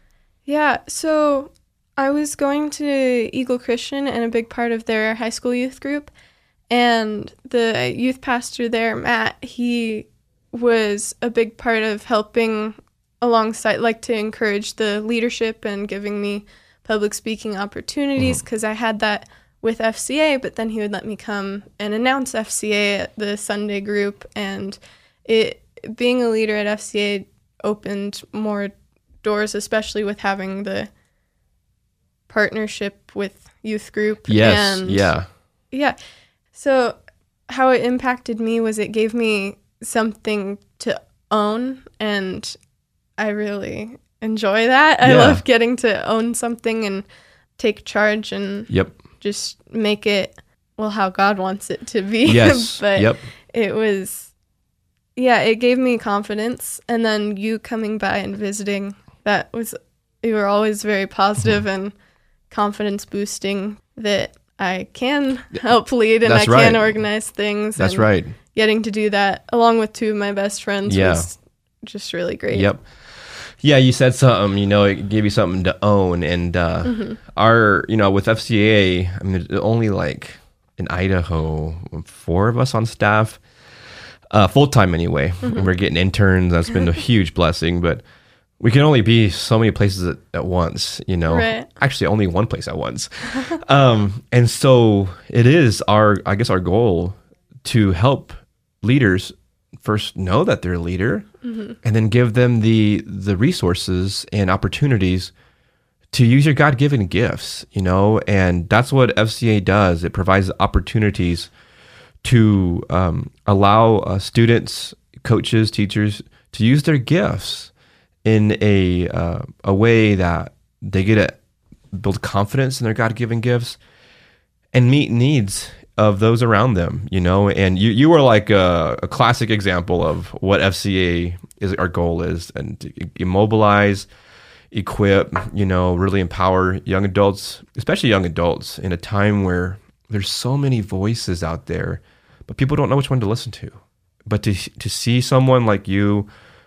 Yeah, so I was going to Eagle Christian and a big part of their high school youth group. And the youth pastor there, Matt, he was a big part of helping alongside, like to encourage the leadership and giving me public speaking opportunities mm-hmm. because I had that with FCA, but then he would let me come and announce FCA at the Sunday group. And it being a leader at FCA opened more doors, especially with having the partnership with youth group. Yes. and yeah. yeah. So how it impacted me was it gave me something to own and I really enjoy that. I Yeah. love getting to own something and take charge and Yep. just make it well how God wants it to be. Yes. but yep. it was yeah, it gave me confidence and then you coming by and visiting that was you were always very positive Mm-hmm. and confidence boosting that I can help lead and That's I can organize things. That's and right. Getting to do that along with two of my best friends Yeah. was just really great. Yep. Yeah, you said something, you know, it gave you something to own. And uh, Mm-hmm. our, you know, with FCA, I mean, there's only like in Idaho, four of us on staff, uh, full time anyway. Mm-hmm. We're getting interns. That's been a huge blessing. But we can only be so many places at, at once, you know. Right. Actually, only one place at once. um, and so it is our, I guess, our goal to help leaders first know that they're a leader and then give them the the resources and opportunities to use your god-given gifts you know and that's what fca does it provides opportunities to um, allow uh, students coaches teachers to use their gifts in a uh, a way that they get to build confidence in their god-given gifts and meet needs of those around them, you know. And you you are like a, a classic example of what FCA is our goal is, and immobilize, equip, you know, really empower young adults, especially young adults, in a time where there's so many voices out there, but people don't know which one to listen to. But to to see someone like you,